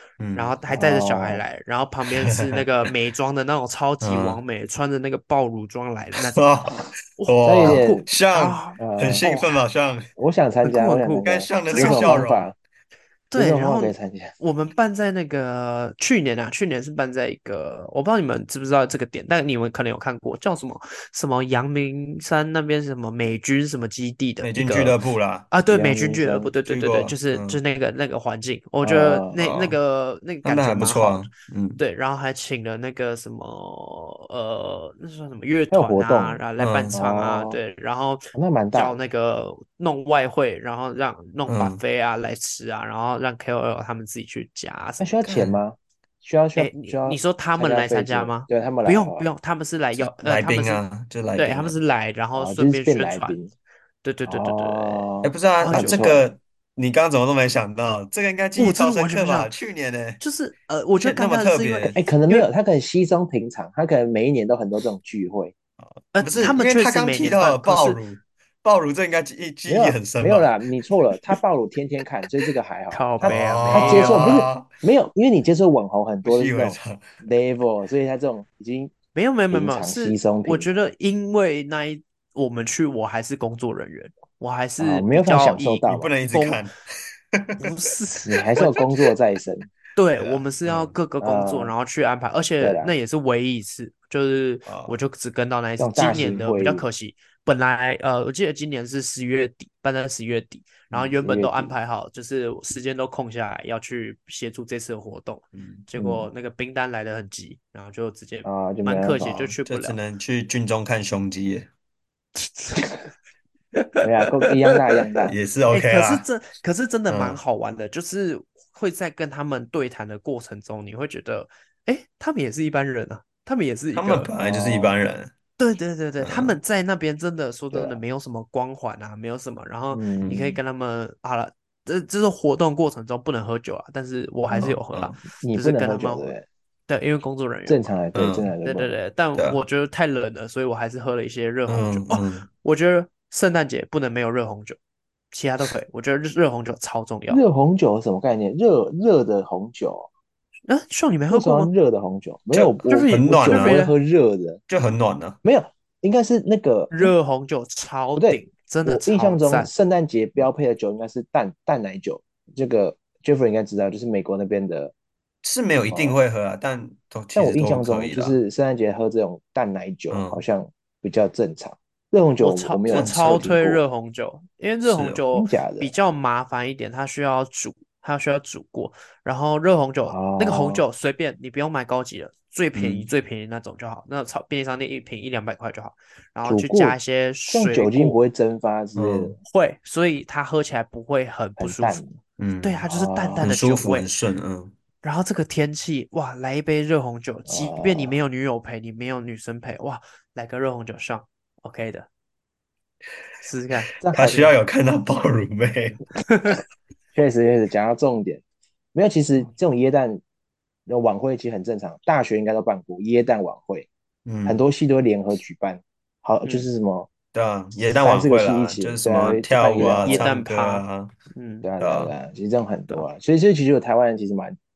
嗯，然后还带着小孩哦来，然后旁边是那个美妆的那种超级嗯完美，穿着那个爆乳装来 的那种，哇哇，这有哇很点酷像啊，呃哦很兴奋吧？像我想参很加，酷我很想酷参该加，上的这那有个什么笑方容，法？有对，什么然方法后可以参加？我们办在那个去年啊，去年是办在一个，我不知道你们知不知道这个点，但你们可能有看过，叫什么什么阳明山那边是什么美军什么基地的美一军俱个乐部啦，啊，对，阳美军明俱乐山部，对对去对对，过就是就是嗯那个那个环境，我觉得哦那那哦个那个那感那觉还不蛮错好的，啊，嗯对，然后还请了那个什么呃，那算什么乐还有团活啊，动然后来办嗯场啊，哦，对，然后那蛮大叫的那个弄外汇，然后让弄嗯， buffet 啊来吃啊，然后让 KOL 他们自己去夹啊什那么需要的。钱干吗？需要需哎，要你需你要说他参们加来参费加用？吗？对，他们不来用哦不用，他们是来要是呃，来他们宾是啊，就来对，宾他们啊，是来，然后哦，顺就是便变宣来传。宾对对对对对对，哎，哦，不是啊，然后啊那就这不错哎，个你刚刚怎么都没想到，这个应该记哦我忆真的超深完全刻没想吧？到，去年呢，就是呃，我而觉且得那尴么尬的特是因为别，哎，可能因没为有，他可能稀松平常，他可能每一年都很多这种聚会，呃，不是他因们为确他实刚每提年到了办，可爆是乳，爆乳这应该记忆记没忆有啊很深没有吧？啦，你错了，他暴露天天看，所以这个还好，靠他背啊，他没接有受不是哦，没有，因为你接受网红很不多都习以是那为种常， level，所以他这种已经没有没有没有平没有，常稀是松我平觉常得因为那一我们去，我还是工作人员，我还啊，是没比有办较法享受以你到 不嘛，能一直工看，不你是还是我有工作在身，对，对我啦，们是要嗯各个工作，呃，然后去安排，而对且那啦，也是唯一一次，就是我啊，就只跟到那一那次。种大今年型的比会较议，可惜，本来呃，我记得今年是十月底，办在十月底，然后嗯原十本月都安底，排好，就是时间都空下来要去协助这次的活动，嗯结果嗯那个冰单来的很急，然后就直接啊，就没蛮办可惜，法就啊，去就不只了。能去军中看胸肌耶，没啊，够一样大一 样大，也是哎、 OK 可是啦，这可是真的蛮嗯好玩的，就是会在跟他们对谈的过程中，你会觉得，哎，他们也是一般人啊，他们也是一他们个，本来就是一哦，般人，对对对对，他嗯们在那边真的说对真的啊，没有什么光环啊，没有什么，然后你可以嗯跟他们好了，这这是活动过程中不能喝酒啊，但是我还是有嗯喝啦，嗯你就不是能跟喝他酒，们对不会，对？对，因为工作人员正嘛。常来，对，嗯，正常来对不对能，对，但对我啊，觉得太冷了，所以我还是喝了一些热红酒。嗯哦，嗯。我觉得圣诞节不能没有热红酒，其他都可以。我觉得热热红酒超重要。热红酒是什么概念？热热的红酒，啊，秀你没为喝什么过要吗热的红酒？没就有，我？Jeffrey 很我暖酒不 Jeffrey 会啊，呢？喝热的，就很暖啊。没有，应该是那个，哎，热红酒超不对，顶，真的我印超象中赞。圣诞节标配的酒应该是淡淡奶酒，这个 Jeffrey 应该知道，就是美国那边的，是没有一定呃，会喝啊，但都但其我实印都象可中以就啦。是圣诞节喝这种淡奶酒好嗯，像比较正常，热红酒我我我超没我有正没有超常听推过，热红酒，因为热是红哦，酒真假比的？较麻烦一点，它需要煮，它需要煮过。然后热红酒那个红哦，酒随便，你不用买高级的，最便宜嗯最便宜那种就好，那超便利商店一瓶一两百块就好。然后煮去加过，一些这样水酒精不果，会蒸发之类的，嗯会，所以它喝起来不会很不很舒淡服。对，嗯，它就是淡淡哦。很的舒酒服，很味。顺，嗯然后这个天气，哇，来一杯热红酒，即便你没啊，有女友陪，你没有女生陪，哇，来个热红酒上，OK 的，试试看，这样他试试需要看。有看到爆乳妹。确实确实讲到重点，没有，其实嗯这种耶诞的晚会其实很正常，大学应该都办过耶诞晚会，很嗯，多系都会联合举办，好就嗯，是什么对啊，耶诞三晚四个会系一啦，就是起，什对啊，么就跳办舞耶诞啊、夜晚会，蛋唱歌趴，啊，嗯，对啊对对啊对啊，啊，其实这样很对多啊，啊，所以所以其实有台湾人其实蛮